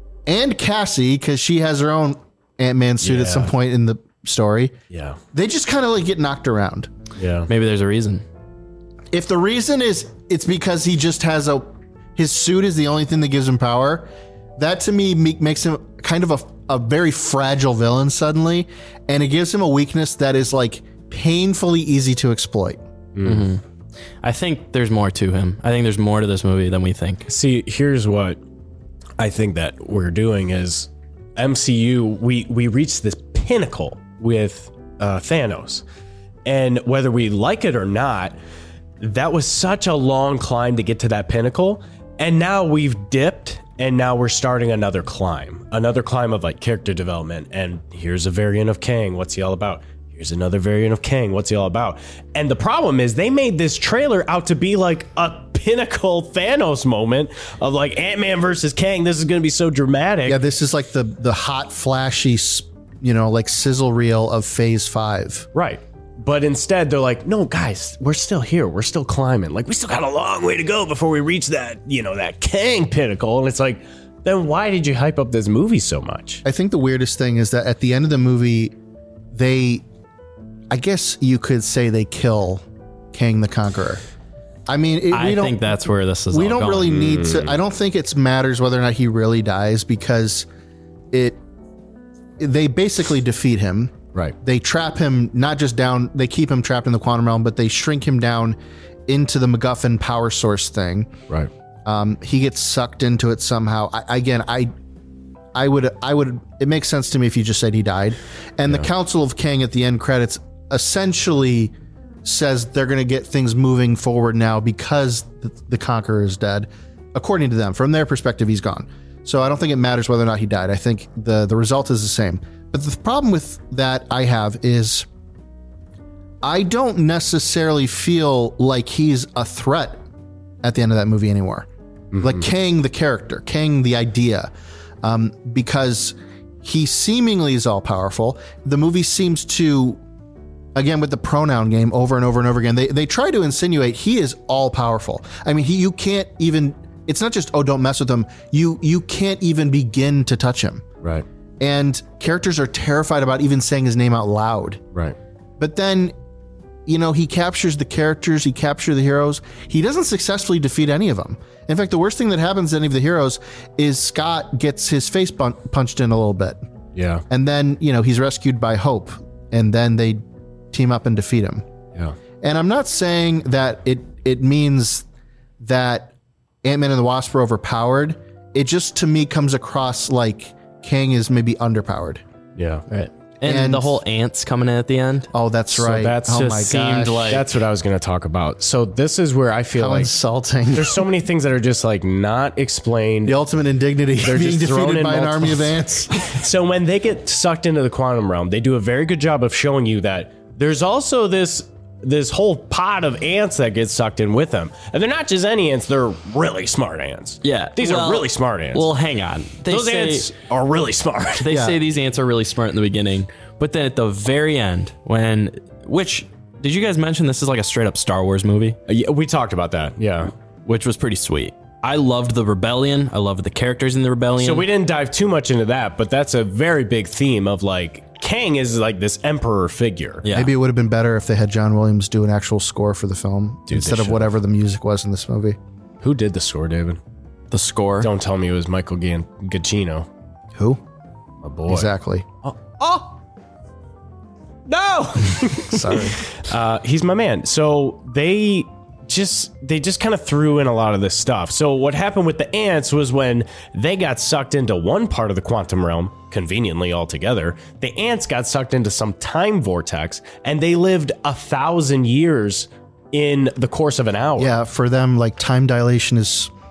and Cassie, because she has her own Ant Man suit at Yeah. some point in the story, Yeah. they just kind of like get knocked around. Yeah. Maybe there's a reason. If the reason is it's because he just has a his suit is the only thing that gives him power, that to me me- makes him kind of a, a very fragile villain suddenly, and it gives him a weakness that is like painfully easy to exploit. I think there's more to him. I think there's more to this movie than we think. See, here's what I think that we're doing is MCU. We we reach this pinnacle with uh, Thanos, and whether we like it or not, that was such a long climb to get to that pinnacle, and now we've dipped. And now we're starting another climb, another climb of like character development. And here's a variant of Kang. What's he all about? Here's another variant of Kang. What's he all about? And the problem is, they made this trailer out to be like a pinnacle Thanos moment of like Ant Man versus Kang. This is going to be so dramatic. Yeah, this is like the the hot flashy, s- you know, like sizzle reel of Phase Five. Right. But instead, they're like, no, guys, we're still here. We're still climbing. Like, we still got a long way to go before we reach that, you know, that Kang pinnacle. And it's like, then why did you hype up this movie so much? I think the weirdest thing is that at the end of the movie, they, I guess you could say they kill Kang the Conqueror. I mean, it, I we don't. think that's where this is. we all don't going. really need to. I don't think it matters whether or not he really dies because it. They basically defeat him. Right. They trap him not just down. They keep him trapped in the quantum realm, but they shrink him down into the MacGuffin power source thing. Right. Um, he gets sucked into it somehow. I, again, I, I would, I would. It makes sense to me if you just said he died. And the Council of Kang at the end credits essentially says they're going to get things moving forward now because the, the Conqueror is dead. According to them, from their perspective, he's gone. So I don't think it matters whether or not he died. I think the the result is the same. But the problem with that I have is. I don't necessarily feel like he's a threat at the end of that movie anymore. Like Kang, the character, Kang, the idea, um, because he seemingly is all powerful. The movie seems to, again, with the pronoun game over and over and over again, they, they try to insinuate he is all powerful. I mean, he, you can't even, it's not just, oh, don't mess with him. You, you can't even begin to touch him. Right. And characters are terrified about even saying his name out loud. Right. But then, you know, he captures the characters, he captures the heroes. He doesn't successfully defeat any of them. In fact, the worst thing that happens to any of the heroes is Scott gets his face bun- punched in a little bit. Yeah. And then, you know, he's rescued by Hope. And then they team up and defeat him. Yeah. And I'm not saying that it it means that Ant Man and the Wasp are overpowered. It just to me comes across like Kang is maybe underpowered. Yeah. Right. And, And- the whole ants coming in at the end. Oh, that's right. that's oh just seemed like- That's what I was going to talk about. So this is where I feel how like insulting. there's so many things that are just like not explained. The ultimate indignity being just thrown defeated in by an multiple- army of ants. So when they get sucked into the quantum realm, they do a very good job of showing you that there's also this this whole pod of ants that gets sucked in with them. And they're not just any ants, they're really smart ants. Yeah. These well- are really smart ants. Well, hang on. They Those say, ants are really smart. Uh, They say these ants are really smart in the beginning, but then at the very end, when which did you guys mention this is like a straight up Star Wars movie, yeah, we talked about that. Yeah. which was pretty sweet. I loved the rebellion. I loved the characters in the rebellion. So we didn't dive too much into that, but that's a very big theme of like Kang is like this emperor figure. yeah. Maybe it would have been better if they had John Williams do an actual score for the film instead of should. whatever the music was in this movie. Who did the score, David? the score. Don't tell me it was Michael Gan- Giacchino, Who? my boy. Exactly. No, Sorry. uh, he's my man. So they just they just kind of threw in a lot of this stuff. So what happened with the ants was when they got sucked into one part of the quantum realm, conveniently altogether, the ants got sucked into some time vortex, and they lived a thousand years in the course of an hour. yeah, for them, like time dilation is,